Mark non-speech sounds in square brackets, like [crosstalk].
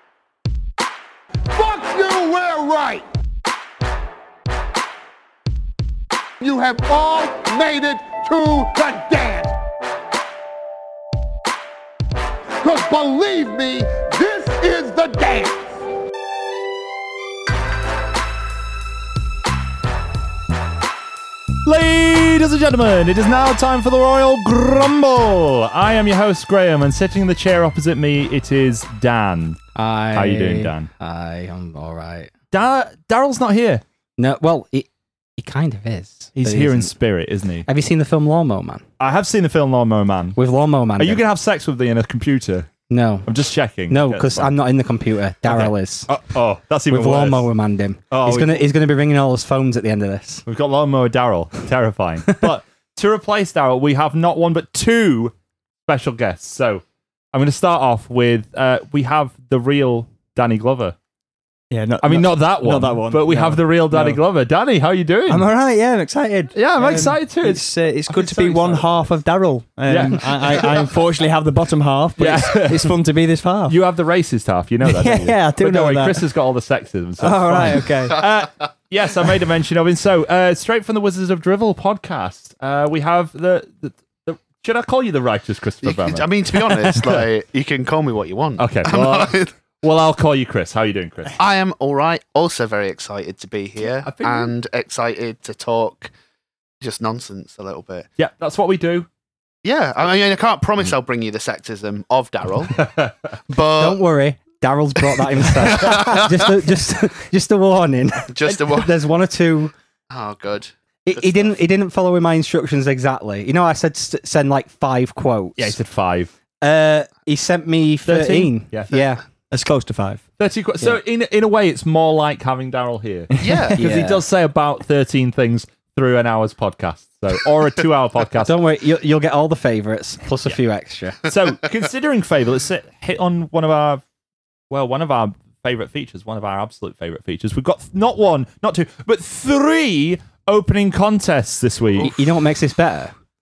Fuck you, we're right. You have all made it to the dance. Cause believe me, this is the dance. Ladies and gentlemen, it is now time for the Royal Grumble. I am your host, Graham, and sitting in the chair opposite me, it is Dan. I, How you doing, Dan? I am all right. Da- Daryl's not here. No, well, he, he kind of is. He's but he here in isn't. spirit, isn't he? Have you seen the film Lawnmower Man? I have seen the film Lawnmower Man. With Lawnmower Man. Are you in it. going to have sex with me in a computer? No, I'm just checking. no, Yeah, because that's I'm not in the computer. Daryl Okay. is. fine. Oh, oh, that's even With worse. Lawnmower Man, him. Oh, he's we- gonna he's gonna be ringing all his phones at the end of this. We've got Lawnmower Daryl. [laughs] Terrifying. but to replace Daryl, we have not one but two special guests. So I'm going to start off with uh, we have the real Danny Glover. Yeah, no, I mean, not that one. Not that one. But we No. have the real Danny No. Glover. Danny, how you doing? I'm all right. Yeah, I'm excited. Yeah, I'm excited too. It's uh, it's good I'm to be so one excited. half of Daryl. Um, Yeah. I, I, I unfortunately have the bottom half, but Yeah. it's, it's fun to be this half. [laughs] you have the racist half. You know that. don't you? Yeah, I do but know don't worry, that. Oh. Chris has got all the sexism. So all right, okay. [laughs] uh, yes, I made a mention of him. So, uh, straight from the Wizards of Drivel podcast, uh, we have the, the, the. Should I call you the righteous Christopher You Bremer? can- I mean, to be honest, [laughs] like you can call me what you want. okay. [laughs] I'm Well, not- well, I'll call you Chris. How you doing, [laughs] Chris? I am all right. Also, very excited to be here I think- and excited to talk just nonsense a little bit. Yeah, that's what we do. Yeah, I mean, I can't Mm. promise I'll bring you the sexism [laughs] of Daryl, Don't but worry, Daryl's brought that himself. [laughs] just a, just just [laughs] a warning. just the one. There's one or two. Oh, good. He, he didn't. He didn't follow my instructions exactly. You know, I said s send like five quotes. Yeah, he said five. Uh, he sent me 13? thirteen. Yeah, yeah. It's close to five. 30 qu- So, in, in a way, it's more like having Daryl here. Yeah, Because he [laughs] Yeah. does say about 13 things through an hour's podcast. So, or a two [laughs] hour podcast. Don't worry, you'll, you'll get all the favourites plus a few extra. so considering Fable, let's hit- hit on one of our well, one of our favorite features, one of our absolute favorite features. We've got not one, not two, but three opening contests this Y- week. You know what makes this better?